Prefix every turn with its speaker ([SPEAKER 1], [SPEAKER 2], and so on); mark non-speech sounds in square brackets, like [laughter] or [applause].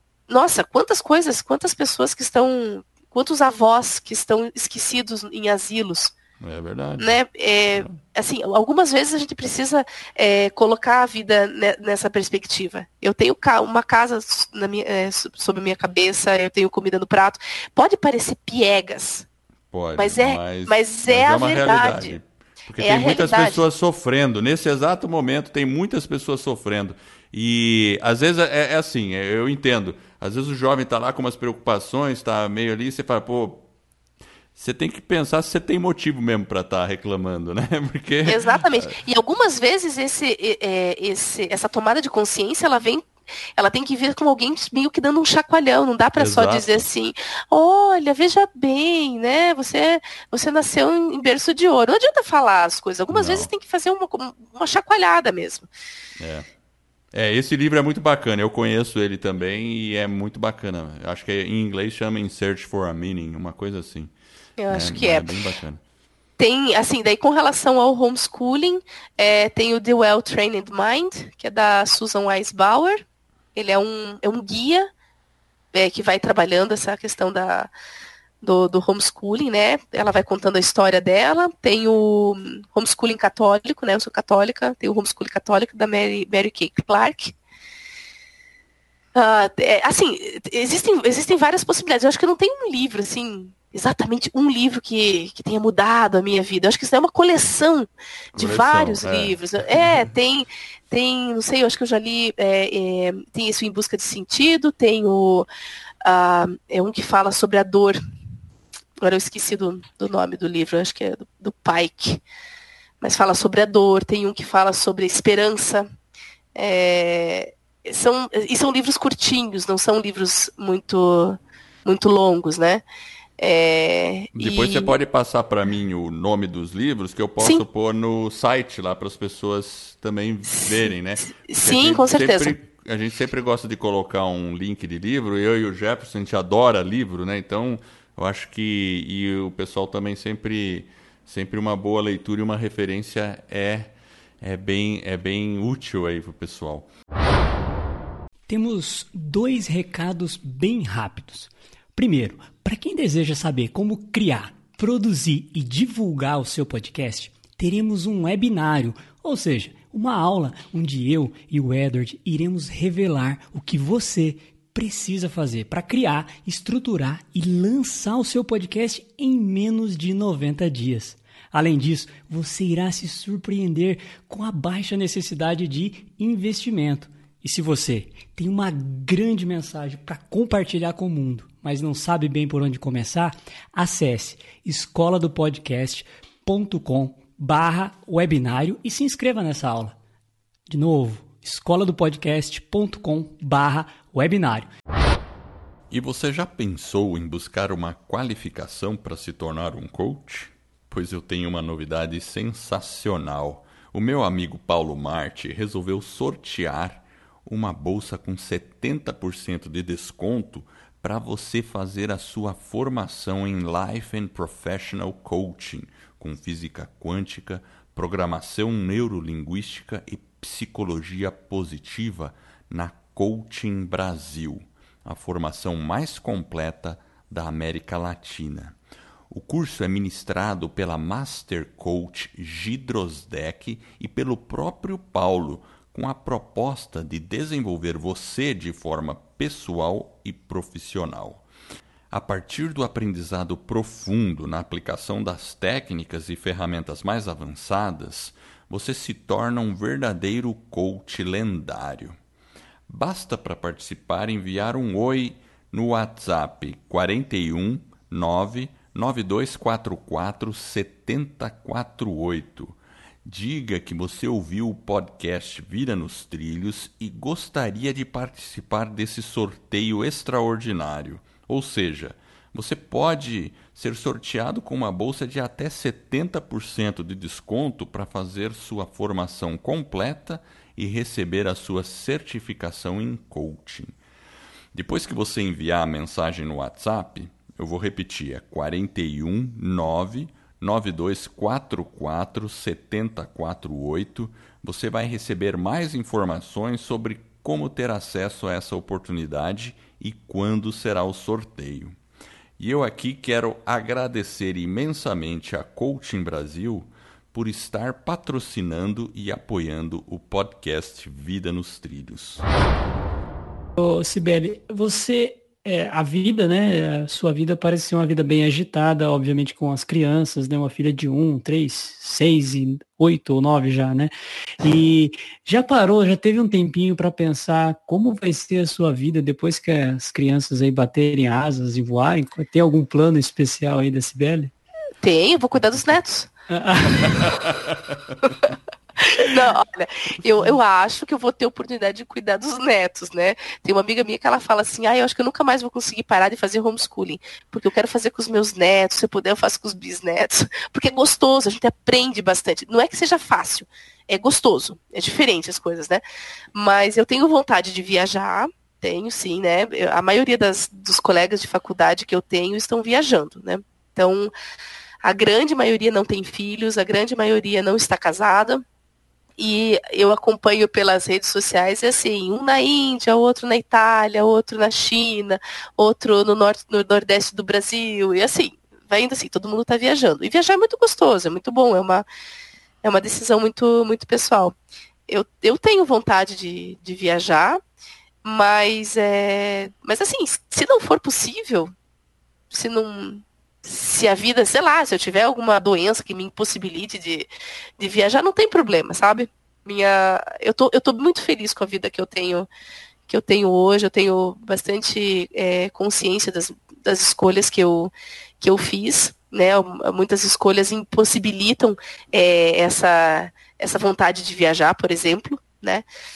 [SPEAKER 1] nossa, quantas coisas, quantas pessoas que estão Quantos avós que estão esquecidos em asilos,
[SPEAKER 2] É verdade.
[SPEAKER 1] Né? É, assim, algumas vezes a gente precisa é, colocar a vida nessa perspectiva. Eu tenho uma casa na minha, é, sobre a minha cabeça, eu tenho comida no prato. Pode parecer piegas.
[SPEAKER 2] Pode,
[SPEAKER 1] mas é, mas, mas é, a verdade. Realidade.
[SPEAKER 2] Porque é tem muitas realidade. pessoas sofrendo. Nesse exato momento, tem muitas pessoas sofrendo. E às vezes é, é assim, é, eu entendo. Às vezes o jovem está lá com umas preocupações, está meio ali, você fala, pô, você tem que pensar se você tem motivo mesmo para estar tá reclamando, né? [laughs]
[SPEAKER 1] Porque exatamente. E algumas vezes esse, é, esse, essa tomada de consciência ela vem ela tem que vir com alguém meio que dando um chacoalhão, não dá para só dizer assim, olha, veja bem, né? Você, você nasceu em berço de ouro. Não adianta falar as coisas. Algumas não. vezes tem que fazer uma, uma chacoalhada mesmo.
[SPEAKER 2] É. É, esse livro é muito bacana. Eu conheço ele também e é muito bacana. Acho que em inglês chama In Search for a Meaning, uma coisa assim.
[SPEAKER 1] Eu acho é, que é. É bem bacana. Tem, assim, daí com relação ao homeschooling, é, tem o The Well Trained Mind, que é da Susan Weisbauer. Ele é um, é um guia é, que vai trabalhando essa questão da, do, do, homeschooling, né? Ela vai contando a história dela. Tem o homeschooling católico, né? Eu sou católica. Tem o homeschooling católico da Mary, Mary Kay Clark. Uh, é, assim, existem, existem várias possibilidades. Eu acho que não tem um livro, assim, exatamente um livro que, que tenha mudado a minha vida. Eu acho que isso é uma coleção de coleção, vários é. livros. [laughs] É, tem, tem, não sei, eu acho que eu já li, é, é, tem isso em busca de sentido, tem o, uh, é um que fala sobre a dor. Agora eu esqueci do, do nome do livro, acho que é do, do Pike. Mas fala sobre a dor, tem um que fala sobre a esperança. É, são, e são livros curtinhos, não são livros muito, muito longos, né?
[SPEAKER 2] É, Depois e... você pode passar para mim o nome dos livros que eu posso Sim. pôr no site lá para as pessoas também verem, né?
[SPEAKER 1] Porque Sim, com certeza.
[SPEAKER 2] Sempre, a gente sempre gosta de colocar um link de livro. Eu e o Jefferson a gente adora livro, né? Então eu acho que e o pessoal também sempre sempre uma boa leitura e uma referência é é bem é bem útil aí para o pessoal.
[SPEAKER 3] Temos dois recados bem rápidos. Primeiro, para quem deseja saber como criar, produzir e divulgar o seu podcast, teremos um webinário, ou seja, uma aula onde eu e o Edward iremos revelar o que você precisa fazer para criar, estruturar e lançar o seu podcast em menos de 90 dias. Além disso, você irá se surpreender com a baixa necessidade de investimento. E se você tem uma grande mensagem para compartilhar com o mundo, mas não sabe bem por onde começar, acesse escola barra webinário e se inscreva nessa aula. De novo, escola barra webinário.
[SPEAKER 2] E você já pensou em buscar uma qualificação para se tornar um coach? Pois eu tenho uma novidade sensacional. O meu amigo Paulo Marte resolveu sortear uma bolsa com 70% de desconto para você fazer a sua formação em Life and Professional Coaching, com física quântica, programação neurolinguística e psicologia positiva na Coaching Brasil, a formação mais completa da América Latina. O curso é ministrado pela Master Coach Gidrosdeck e pelo próprio Paulo com a proposta de desenvolver você de forma pessoal e profissional. A partir do aprendizado profundo na aplicação das técnicas e ferramentas mais avançadas, você se torna um verdadeiro coach lendário. Basta para participar enviar um oi no WhatsApp 41 99244 7048 Diga que você ouviu o podcast Vira nos Trilhos e gostaria de participar desse sorteio extraordinário. Ou seja, você pode ser sorteado com uma bolsa de até 70% de desconto para fazer sua formação completa e receber a sua certificação em coaching. Depois que você enviar a mensagem no WhatsApp, eu vou repetir, é 419 9244 7048. Você vai receber mais informações sobre como ter acesso a essa oportunidade e quando será o sorteio. E eu aqui quero agradecer imensamente a Coaching Brasil por estar patrocinando e apoiando o podcast Vida nos Trilhos.
[SPEAKER 3] Ô, Sibeli, você é, a vida, né? A sua vida parece ser uma vida bem agitada, obviamente com as crianças, né? Uma filha de um, três, seis e oito ou nove já, né? E já parou, já teve um tempinho para pensar como vai ser a sua vida depois que as crianças aí baterem asas e voarem? Tem algum plano especial aí da Sibeli?
[SPEAKER 1] Tem, vou cuidar dos netos. [laughs] Não, olha, eu, eu acho que eu vou ter oportunidade de cuidar dos netos, né? Tem uma amiga minha que ela fala assim, ah, eu acho que eu nunca mais vou conseguir parar de fazer homeschooling, porque eu quero fazer com os meus netos, se eu puder eu faço com os bisnetos, [laughs] porque é gostoso, a gente aprende bastante. Não é que seja fácil, é gostoso, é diferente as coisas, né? Mas eu tenho vontade de viajar, tenho sim, né? A maioria das, dos colegas de faculdade que eu tenho estão viajando, né? Então, a grande maioria não tem filhos, a grande maioria não está casada, e eu acompanho pelas redes sociais, e assim, um na Índia, outro na Itália, outro na China, outro no, norte, no Nordeste do Brasil, e assim, vai indo assim, todo mundo está viajando. E viajar é muito gostoso, é muito bom, é uma, é uma decisão muito, muito pessoal. Eu, eu tenho vontade de, de viajar, mas, é, mas assim, se não for possível, se não, se a vida, sei lá, se eu tiver alguma doença que me impossibilite de, de viajar, não tem problema, sabe? Minha, eu tô, eu tô muito feliz com a vida que eu tenho que eu tenho hoje, eu tenho bastante é, consciência das, das escolhas que eu, que eu fiz, né? Muitas escolhas impossibilitam é, essa, essa vontade de viajar, por exemplo, né?